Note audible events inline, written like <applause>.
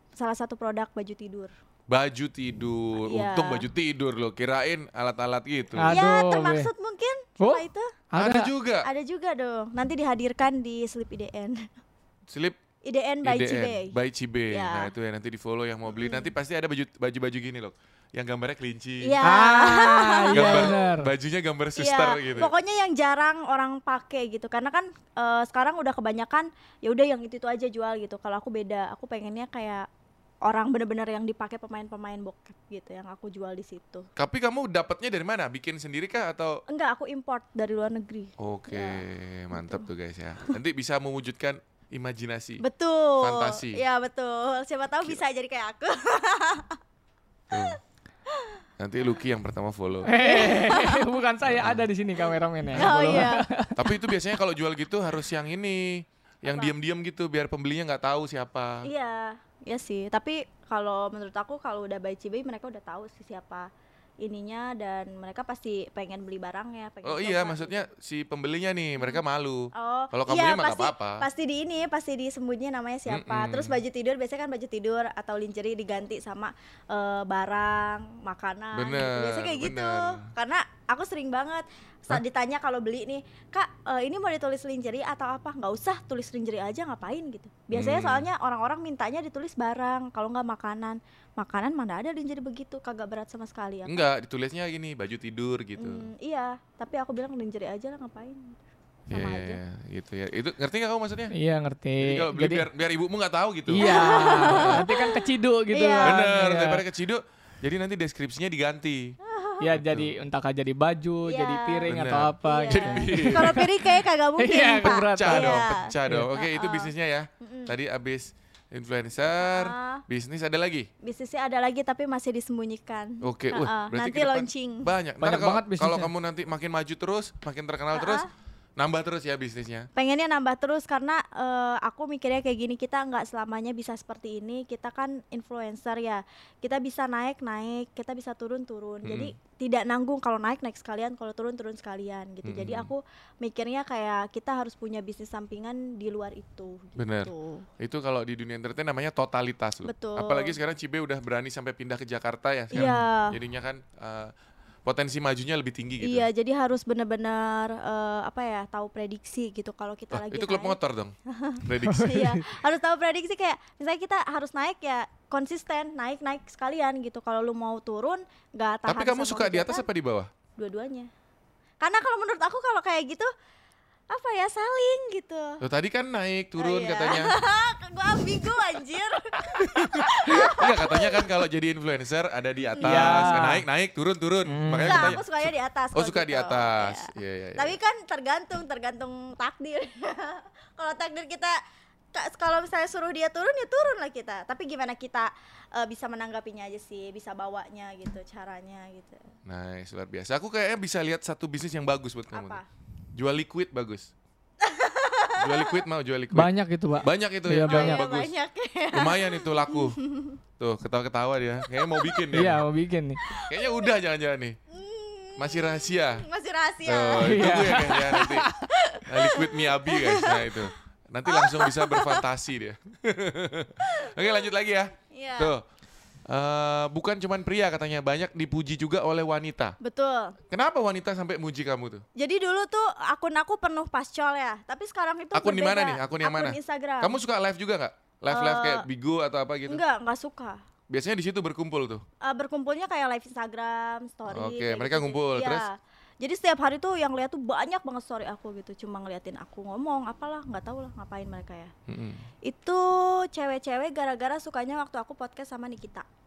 salah satu produk baju tidur. baju tidur. Iya. Untung baju tidur loh. Kirain alat-alat gitu. Ah, ya Aduh, termaksud mungkin Oh. setelah itu Ada Ada. juga ada juga dong nanti dihadirkan di slip <laughs> IDN slip IDN by IDN, Cibay by Cibe. Ya. Nah, itu ya nanti di follow yang mau beli. Nanti pasti ada baju baju-baju gini loh. Yang gambarnya kelinci. Iya. Ah, iya Gambar benar. bajunya gambar sister Iya, gitu. pokoknya yang jarang orang pakai gitu karena kan eh, sekarang udah kebanyakan ya udah yang itu itu aja jual gitu kalau aku beda aku pengennya kayak orang bener-bener yang dipakai pemain-pemain bokep gitu yang aku jual di situ Tapi kamu dapatnya dari mana? Bikin sendiri kah atau enggak aku import dari luar negeri Oke, Ya, mantap tuh guys ya. Nanti bisa mewujudkan imajinasi. betul Fantasi. ya betul siapa tahu bisa jadi kayak aku Tuh. Nanti Lucky yang pertama follow. Iya. Hehehe, <laughs> bukan saya ada di sini ya. kameramennya. <laughs> oh Belum. iya Tapi itu biasanya kalau jual gitu harus yang ini, yang Apa? diam-diam gitu biar pembelinya nggak tahu siapa. iya iya sih tapi kalau menurut aku kalau udah by Cibay mereka udah tahu sih siapa ininya dan mereka pasti pengen beli barangnya pengen Oh iya, coba maksudnya si pembelinya nih mereka malu. Oh, Kalau Gitu kan. Hmm. iya, kamunya mah nggak pasti- apa-apa. Pasti di ini, pasti disembunyi namanya siapa. Mm-mm. Terus baju tidur biasanya kan baju tidur atau lingerie diganti sama eh, barang, makanan. gitu. Bener, Biasanya kayak gitu. bener. Karena aku sering banget saat ditanya kalau beli nih, "Kak, eh, ini mau ditulis lingerie atau apa?" nggak usah, tulis lingerie aja ngapain gitu. Biasanya Hmm. soalnya orang-orang mintanya ditulis barang, kalau nggak makanan. Makanan mana ada lingerie begitu, kagak berat sama sekali ya. Enggak, ditulisnya gini, baju tidur gitu. Mm, iya, tapi aku bilang lingerie aja lah ngapain. Hmm, Sama Iya, aja. gitu ya. Itu ngerti nggak kamu maksudnya? Iya ngerti. Jadi kalau beli biar biar ibumu nggak tahu gitu. Iya. Nanti kan keciduk gitu. Iya. kan. Bener, Iya. daripada keciduk. Jadi nanti deskripsinya diganti. Ah, Ya jadi entah kah jadi baju, Iya. jadi piring Benar. atau apa Iya. gitu. Kalau piring kayak kagak mungkin, Iya, Pak. keberatan. Pecah Iya. dong, pecah dong. Oke, itu Uh-uh. bisnisnya ya. Mm-mm. Tadi abis influencer, Ah. bisnis ada lagi. Bisnisnya ada lagi tapi masih disembunyikan. Oke, wah, Heeh, berarti Ah, nanti ke depan launching. Banyak. Ntar Banyak kalau- banget bisnisnya. Kalau kamu nanti makin maju terus, makin terkenal Ah, terus, nambah terus ya bisnisnya. Pengennya nambah terus karena eh, aku mikirnya kayak gini kita nggak selamanya bisa seperti ini. Kita kan influencer ya. Kita bisa naik naik, kita bisa turun turun. Jadi Hmm. tidak nanggung kalau naik naik sekalian, kalau turun turun sekalian gitu. Jadi Mm-mm. aku mikirnya kayak kita harus punya bisnis sampingan di luar itu. Gitu. Bener. Itu kalau di dunia entertain namanya totalitas loh. Betul. Apalagi sekarang Cibe udah berani sampai pindah ke Jakarta ya sekarang. Iya. Jadinya kan eh, potensi majunya lebih tinggi gitu. Iya, jadi harus benar-benar eh, apa ya, tahu prediksi gitu kalau kita Wah, lagi itu klub naik. motor dong. Prediksi. <laughs> <laughs> iya harus tahu prediksi kayak misalnya kita harus naik ya konsisten naik naik sekalian gitu kalau lu mau turun nggak tahan Tapi kamu sama suka di atas hujatan, apa di bawah? dua-duanya karena kalau menurut aku kalau kayak gitu apa ya saling gitu Loh, tadi kan naik turun iya. <laughs> katanya. gue ambigu anjir Enggak katanya kan kalau jadi influencer ada di atas, Eh, Iya. Hmm. naik naik turun turun. Makanya nggak katanya. Iya, aku sukanya di atas Oh kalau suka di gitu. atas. Iya. Iya iya. iya. Tapi kan tergantung, tergantung takdir. <laughs> kalau takdir kita ka- kalau misalnya suruh dia turun ya turun lah kita. Tapi gimana kita eh, bisa menanggapinya aja sih, bisa bawanya gitu, caranya gitu. Nice, luar biasa. Aku kayaknya bisa lihat satu bisnis yang bagus buat kamu. Apa? Jual liquid <laughs> bagus. jual liquid mau jual liquid. Banyak itu, Pak. Banyak itu ya, Iya, Oh, banyak. iya, bagus. banyak. <laughs> Lumayan itu laku. Tuh, ketawa-ketawa dia. Kayaknya mau bikin dia. Iya, mau bikin nih. Kayaknya udah jangan-jangan nih. Masih rahasia. Masih Tuh, rahasia. tunggu Iya. ya kayaknya nanti. Nah, liquid Miyabi guys, nah itu. Nanti langsung bisa berfantasi dia. <laughs> Oke, lanjut lagi ya. Iya. Tuh. Eh, bukan cuman pria katanya, banyak dipuji juga oleh wanita. Betul. Kenapa wanita sampai muji kamu tuh? Jadi dulu tuh akun aku penuh pascol ya, tapi sekarang itu Akun di mana nih? berbeda. Akun yang mana? Instagram. Kamu suka live juga nggak? Live live Iya. Eh, kayak Bigo atau apa gitu? Enggak, enggak suka. Biasanya di situ berkumpul tuh. Eh, berkumpulnya kayak live Instagram, story. Oke, kayak mereka gitu-gitu. ngumpul, Iya. terus? Jadi setiap hari tuh yang lihat tuh banyak banget story aku gitu, cuma ngeliatin aku ngomong, apalah, nggak tahu lah ngapain mereka ya. Mm-mm. Itu cewek-cewek gara-gara sukanya waktu aku podcast sama Nikita.